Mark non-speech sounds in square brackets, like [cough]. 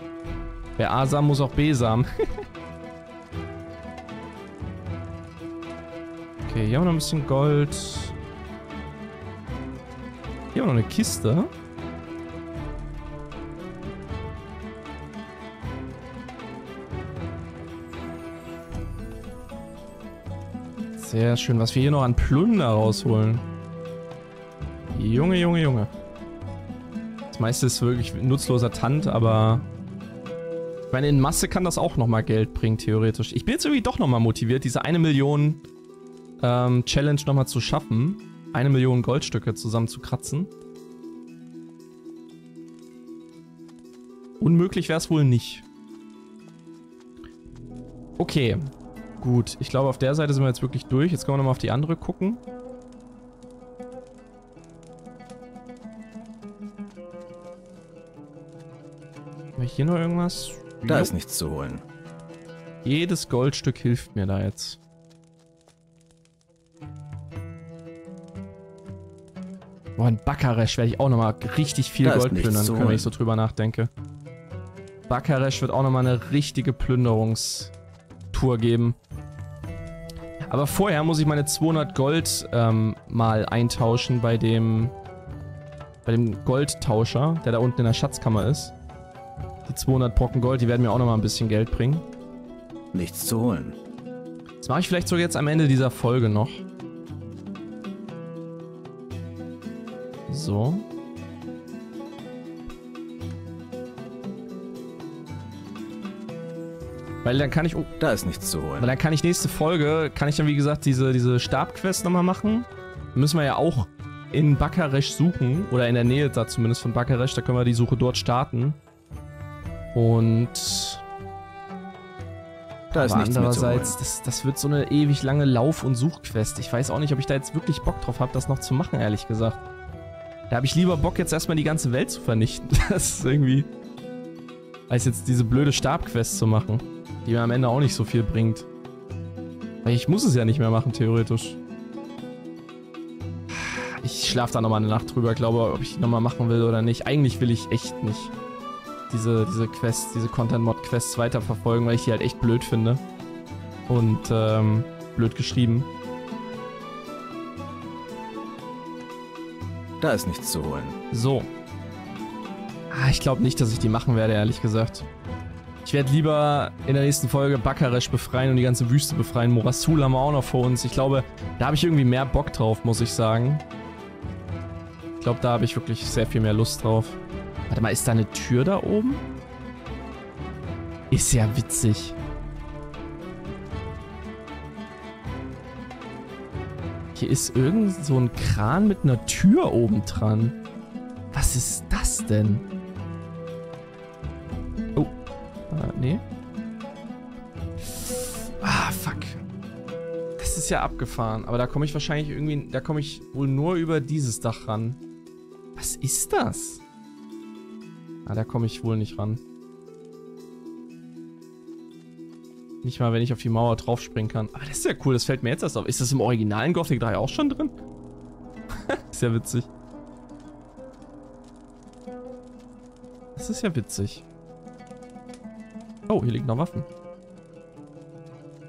Wer A-Samen muss auch B-Samen. [laughs] okay, hier haben wir noch ein bisschen Gold. Hier haben wir noch eine Kiste. Sehr schön, was wir hier noch an Plunder rausholen. Junge, Junge, Junge. Das meiste ist wirklich nutzloser Tand, aber... Ich meine, in Masse kann das auch nochmal Geld bringen, theoretisch. Ich bin jetzt irgendwie doch nochmal motiviert, diese eine Million ähm, Challenge nochmal zu schaffen. Eine Million Goldstücke zusammen zu kratzen. Unmöglich wäre es wohl nicht. Okay. Gut, ich glaube, auf der Seite sind wir jetzt wirklich durch. Jetzt können wir nochmal auf die andere gucken. Haben wir hier noch irgendwas? Da Jo. ist nichts zu holen. Jedes Goldstück hilft mir da jetzt. Boah, in Bakaresh werde ich auch nochmal richtig viel Da Gold plündern können, wenn ich so drüber nachdenke. Bakaresh wird auch nochmal eine richtige Plünderungstour geben. Aber vorher muss ich meine 200 Gold ähm, mal eintauschen bei dem bei dem Goldtauscher, der da unten in der Schatzkammer ist. Die 200 Brocken Gold, die werden mir auch nochmal ein bisschen Geld bringen. Nichts zu holen. Das mache ich vielleicht sogar jetzt am Ende dieser Folge noch. So. Weil dann kann ich... Oh, Da ist nichts zu weil holen. dann kann ich nächste Folge, kann ich dann wie gesagt diese, diese Stabquest nochmal machen. Müssen wir ja auch in Bakaresh suchen. Oder in der Nähe da zumindest von Bakaresh. Da können wir die Suche dort starten. Und... Da ist Aber nichts mehr zu holen. andererseits, das, das wird so eine ewig lange Lauf- und Suchquest. Ich weiß auch nicht, ob ich da jetzt wirklich Bock drauf habe, das noch zu machen, ehrlich gesagt. Da habe ich lieber Bock, jetzt erstmal die ganze Welt zu vernichten. [laughs] Das ist irgendwie... Als jetzt diese blöde Stabquest zu machen, die mir am Ende auch nicht so viel bringt. Weil ich muss es ja nicht mehr machen, theoretisch. Ich schlafe da nochmal eine Nacht drüber, glaube, ob ich die nochmal machen will oder nicht. Eigentlich will ich echt nicht diese, diese Quests, diese Content-Mod-Quests weiterverfolgen, weil ich die halt echt blöd finde. Und, ähm, blöd geschrieben. Da ist nichts zu holen. So. Ah, ich glaube nicht, dass ich die machen werde, ehrlich gesagt. Ich werde lieber in der nächsten Folge Bakaresh befreien und die ganze Wüste befreien. Morasul haben wir auch noch vor uns. Ich glaube, da habe ich irgendwie mehr Bock drauf, muss ich sagen. Ich glaube, da habe ich wirklich sehr viel mehr Lust drauf. Warte mal, ist da eine Tür da oben? Ist ja witzig. Hier ist irgend so ein Kran mit einer Tür oben dran. Was ist das denn? Nee. Ah, fuck. Das ist ja abgefahren. Aber da komme ich wahrscheinlich irgendwie... Da komme ich wohl nur über dieses Dach ran. Was ist das? Ah, da komme ich wohl nicht ran. Nicht mal, wenn ich auf die Mauer draufspringen kann. Aber das ist ja cool, das fällt mir jetzt erst auf. Ist das im originalen Gothic 3 auch schon drin? [laughs] ist ja witzig. Das ist ja witzig. Oh, hier liegen noch Waffen.